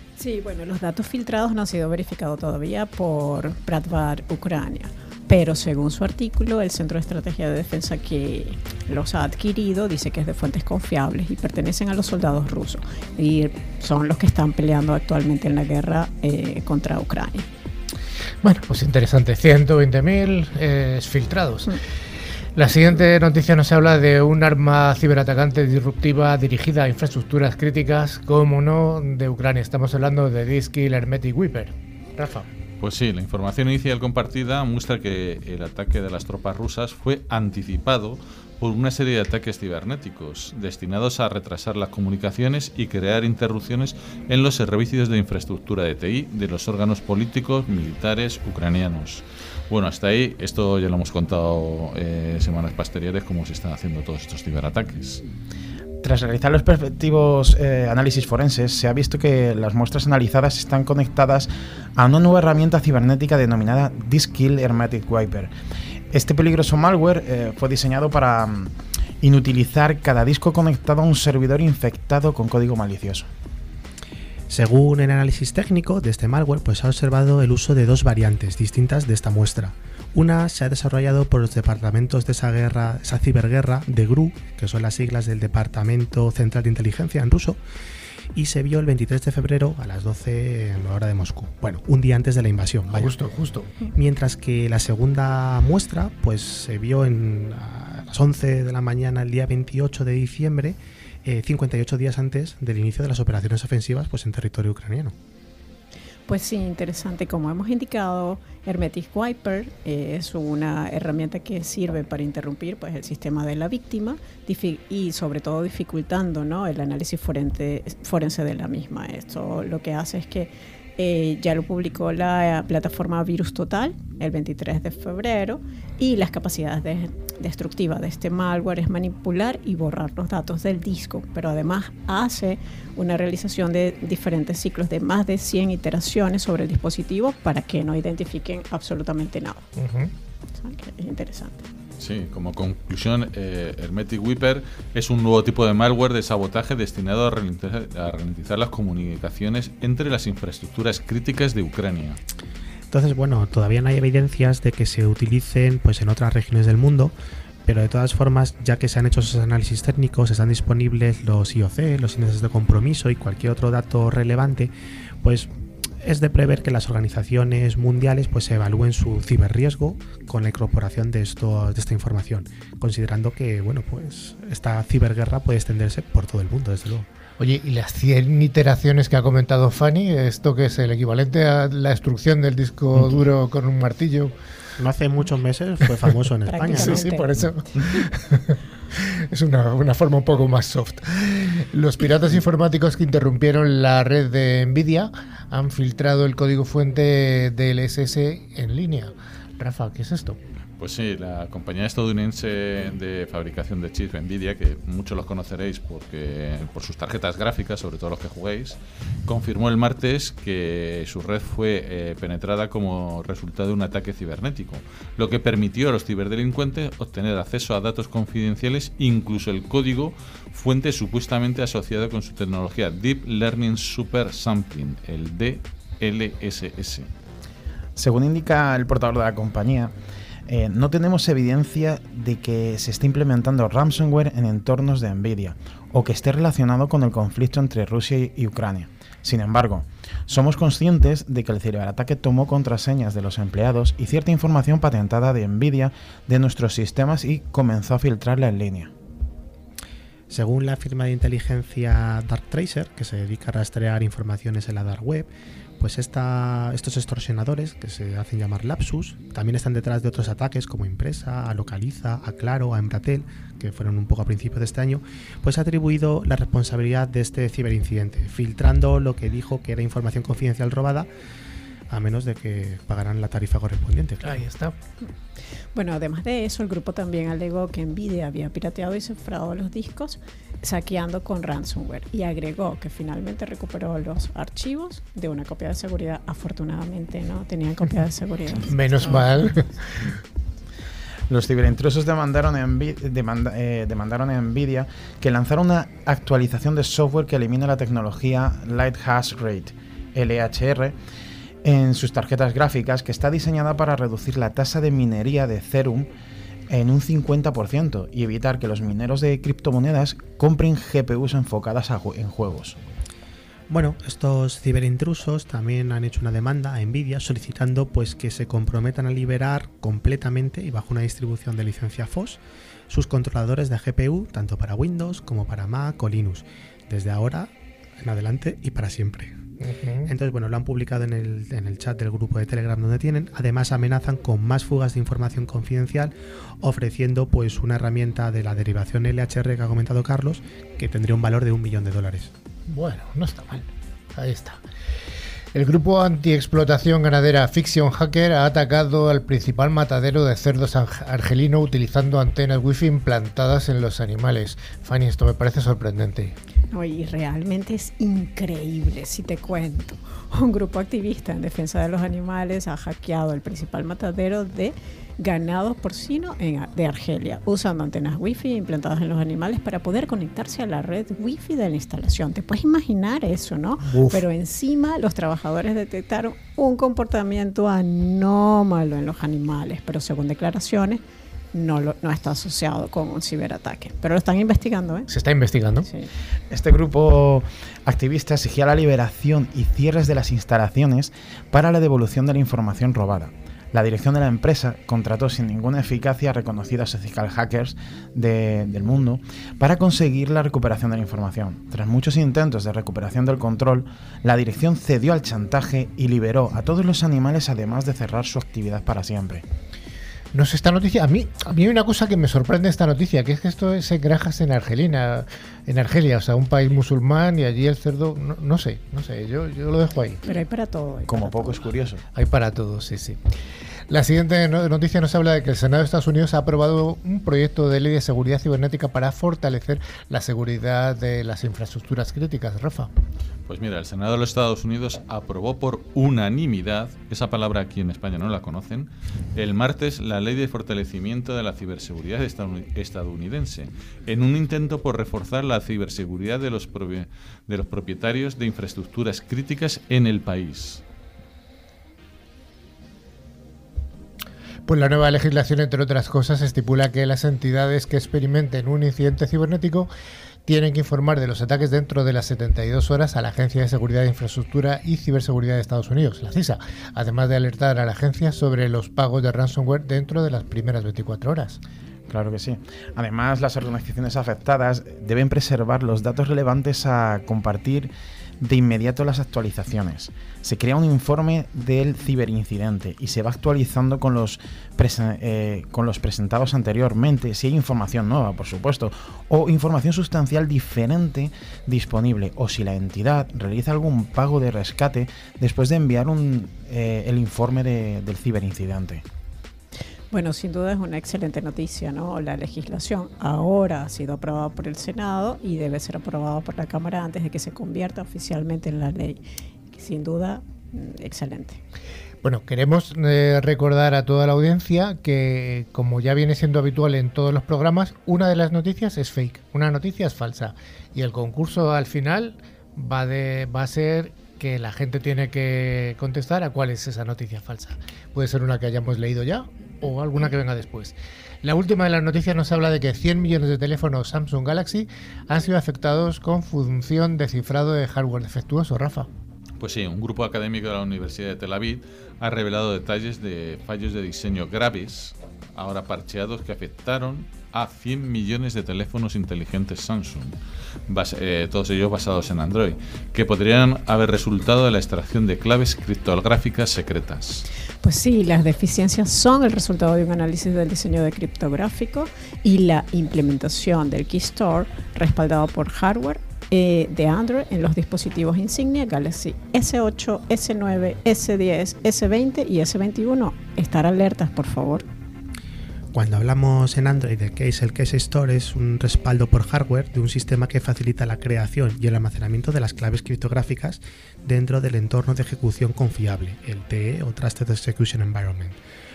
Sí, bueno, los datos filtrados no han sido verificados todavía por Bratvar Ucrania pero según su artículo, el Centro de Estrategia de Defensa que los ha adquirido dice que es de fuentes confiables y pertenecen a los soldados rusos y son los que están peleando actualmente en la guerra eh, contra Ucrania. Bueno, pues interesante, 120.000 eh, filtrados. Mm. La siguiente noticia nos habla de un arma ciberatacante disruptiva dirigida a infraestructuras críticas, como no, de Ucrania. Estamos hablando de Disky Hermetic Weeper. Rafa. Pues sí, la información inicial compartida muestra que el ataque de las tropas rusas fue anticipado por una serie de ataques cibernéticos destinados a retrasar las comunicaciones y crear interrupciones en los servicios de infraestructura de TI de los órganos políticos militares ucranianos. Bueno, hasta ahí, esto ya lo hemos contado eh, semanas posteriores, cómo se están haciendo todos estos ciberataques. Tras realizar los respectivos eh, análisis forenses, se ha visto que las muestras analizadas están conectadas a una nueva herramienta cibernética denominada Diskill Hermetic Wiper. Este peligroso malware eh, fue diseñado para um, inutilizar cada disco conectado a un servidor infectado con código malicioso. Según el análisis técnico de este malware, pues ha observado el uso de dos variantes distintas de esta muestra. Una se ha desarrollado por los departamentos de esa guerra, esa ciberguerra de GRU, que son las siglas del Departamento Central de Inteligencia en ruso, y se vio el 23 de febrero a las 12 en la hora de Moscú. Bueno, un día antes de la invasión. Vaya. Justo, justo. Mientras que la segunda muestra, pues se vio en, a las 11 de la mañana el día 28 de diciembre, eh, 58 días antes del inicio de las operaciones ofensivas pues, en territorio ucraniano. Pues sí, interesante. Como hemos indicado, Hermetic Wiper es una herramienta que sirve para interrumpir pues, el sistema de la víctima y sobre todo dificultando ¿no? el análisis forense, forense de la misma. Esto lo que hace es que eh, ya lo publicó la plataforma Virus Total el 23 de febrero y las capacidades destructivas de este malware es manipular y borrar los datos del disco, pero además hace una realización de diferentes ciclos de más de 100 iteraciones sobre el dispositivo para que no identifiquen absolutamente nada. es interesante. Sí, como conclusión, eh, Hermetic Wiper es un nuevo tipo de malware de sabotaje destinado a ralentizar, las comunicaciones entre las infraestructuras críticas de Ucrania. Entonces, bueno, todavía no hay evidencias de que se utilicen pues, en otras regiones del mundo, pero de todas formas, ya que se han hecho esos análisis técnicos, están disponibles los IOC, los índices de compromiso y cualquier otro dato relevante, pues es de prever que las organizaciones mundiales pues evalúen su ciberriesgo con la incorporación de, esto, de esta información, considerando que bueno pues esta ciberguerra puede extenderse por todo el mundo, desde luego. Oye, y las 100 iteraciones que ha comentado Fanny, ¿esto que es el equivalente a la destrucción del disco duro con un martillo? No hace muchos meses fue famoso en España. Sí, sí, por eso. Es una, una, forma un poco más soft. Los piratas informáticos que interrumpieron la red de Nvidia han filtrado el código fuente del SS en línea. Rafa, ¿qué es esto? Pues sí, la compañía estadounidense de fabricación de chips, Nvidia, que muchos los conoceréis porque por sus tarjetas gráficas, sobre todo los que juguéis, confirmó el martes que su red fue eh, penetrada como resultado de un ataque cibernético, lo que permitió a los ciberdelincuentes obtener acceso a datos confidenciales, incluso el código fuente supuestamente asociado con su tecnología Deep Learning Super Sampling, el DLSS. Según indica el portador de la compañía, eh, no tenemos evidencia de que se esté implementando ransomware en entornos de Nvidia o que esté relacionado con el conflicto entre Rusia y Ucrania. Sin embargo, somos conscientes de que el ciberataque tomó contraseñas de los empleados y cierta información patentada de Nvidia de nuestros sistemas y comenzó a filtrarla en línea. Según la firma de inteligencia Darktracer, que se dedica a rastrear informaciones en la dark web, pues esta, estos extorsionadores, que se hacen llamar lapsus, también están detrás de otros ataques como Impresa, a Localiza, a Claro, a Embratel, que fueron un poco a principios de este año, pues ha atribuido la responsabilidad de este ciberincidente, filtrando lo que dijo que era información confidencial robada, a menos de que pagaran la tarifa correspondiente. Ahí está. Bueno, además de eso, el grupo también alegó que Nvidia había pirateado y cifrado los discos saqueando con ransomware y agregó que finalmente recuperó los archivos de una copia de seguridad. Afortunadamente no tenían copia de seguridad. Menos mal. Los ciberintrusos demandaron a, demanda- eh, demandaron a Nvidia que lanzara una actualización de software que elimina la tecnología Light Hash Rate, LHR, en sus tarjetas gráficas, que está diseñada para reducir la tasa de minería de Ethereum en un 50% y evitar que los mineros de criptomonedas compren GPUs enfocadas en juegos. Bueno, estos ciberintrusos también han hecho una demanda a Nvidia solicitando pues que se comprometan a liberar completamente y bajo una distribución de licencia FOSS sus controladores de GPU tanto para Windows como para Mac o Linux desde ahora en adelante y para siempre. Entonces, bueno, lo han publicado en el, en el chat del grupo de Telegram donde tienen. Además, amenazan con más fugas de información confidencial, ofreciendo pues una herramienta de la derivación LHR que ha comentado Carlos, que tendría un valor de un millón de dólares. Bueno, no está mal. Ahí está. El grupo antiexplotación ganadera Fiction Hacker ha atacado al principal matadero de cerdos argelino utilizando antenas wifi implantadas en los animales. Fanny, esto me parece sorprendente. Y realmente es increíble, si te cuento. Un grupo activista en defensa de los animales ha hackeado el principal matadero de ganado porcino en- de Argelia, usando antenas wifi implantadas en los animales para poder conectarse a la red wifi de la instalación. Te puedes imaginar eso, ¿no? Uf. Pero encima los trabajadores detectaron un comportamiento anómalo en los animales, pero según declaraciones no, lo- no está asociado con un ciberataque. Pero lo están investigando, ¿eh? Se está investigando. Sí. Este grupo activista exigía la liberación y cierres de las instalaciones para la devolución de la información robada. La dirección de la empresa contrató sin ninguna eficacia a reconocidos ethical hackers de- del mundo para conseguir la recuperación de la información. Tras muchos intentos de recuperación del control, la dirección cedió al chantaje y liberó a todos los animales además de cerrar su actividad para siempre. No sé, esta noticia, a mí, a mí hay una cosa que me sorprende esta noticia, que es que esto es en granjas en Argelina, en Argelia, o sea, un país musulmán y allí el cerdo, no, no sé, no sé, yo, yo lo dejo ahí. Pero hay para todo. hay Como para poco todo. es curioso. Hay para todos, sí, sí. La siguiente no- noticia nos habla de que el Senado de Estados Unidos ha aprobado un proyecto de ley de seguridad cibernética para fortalecer la seguridad de las infraestructuras críticas. Rafa. Pues mira, el Senado de los Estados Unidos aprobó por unanimidad, esa palabra aquí en España no la conocen, el martes la ley de fortalecimiento de la ciberseguridad estadouni- estadounidense, en un intento por reforzar la ciberseguridad de los, de los propietarios de infraestructuras críticas en el país. Pues la nueva legislación, entre otras cosas, estipula que las entidades que experimenten un incidente cibernético tienen que informar de los ataques dentro de las 72 horas a la Agencia de Seguridad de Infraestructura y Ciberseguridad de Estados Unidos, la CISA, además de alertar a la agencia sobre los pagos de ransomware dentro de las primeras 24 horas. Claro que sí. Además, las organizaciones afectadas deben preservar los datos relevantes a compartir de inmediato las actualizaciones. Se crea un informe del ciberincidente y se va actualizando con los, eh, con los presentados anteriormente, si hay información nueva, por supuesto, o información sustancial diferente disponible, o si la entidad realiza algún pago de rescate después de enviar un, eh, el informe de- del ciberincidente. Bueno, sin duda es una excelente noticia, ¿no? La legislación ahora ha sido aprobada por el Senado y debe ser aprobada por la Cámara antes de que se convierta oficialmente en la ley. Sin duda, mm, excelente. Bueno, queremos eh, recordar a toda la audiencia que, como ya viene siendo habitual en todos los programas, una de las noticias es fake, una noticia es falsa. Y el concurso al final va, de, va a ser que la gente tiene que contestar a cuál es esa noticia falsa. Puede ser una que hayamos leído ya o alguna que venga después. La última de las noticias nos habla de que 100 millones de teléfonos Samsung Galaxy han sido afectados con función de cifrado de hardware defectuoso, Rafa. Pues sí, un grupo académico de la Universidad de Tel Aviv ha revelado detalles de fallos de diseño graves, ahora parcheados, que afectaron a 100 millones de teléfonos inteligentes Samsung, eh, todos ellos basados en Android, que podrían haber resultado de la extracción de claves criptográficas secretas. Pues sí, las deficiencias son el resultado de un análisis del diseño de criptográfico y la implementación del Keystore respaldado por hardware eh, de Android en los dispositivos insignia Galaxy S8, S9, S10, S20 y S21. Estar alertas, por favor. Cuando hablamos en Android de case, el Case Store es un respaldo por hardware de un sistema que facilita la creación y el almacenamiento de las claves criptográficas dentro del entorno de ejecución confiable, el TE o Trusted Execution Environment,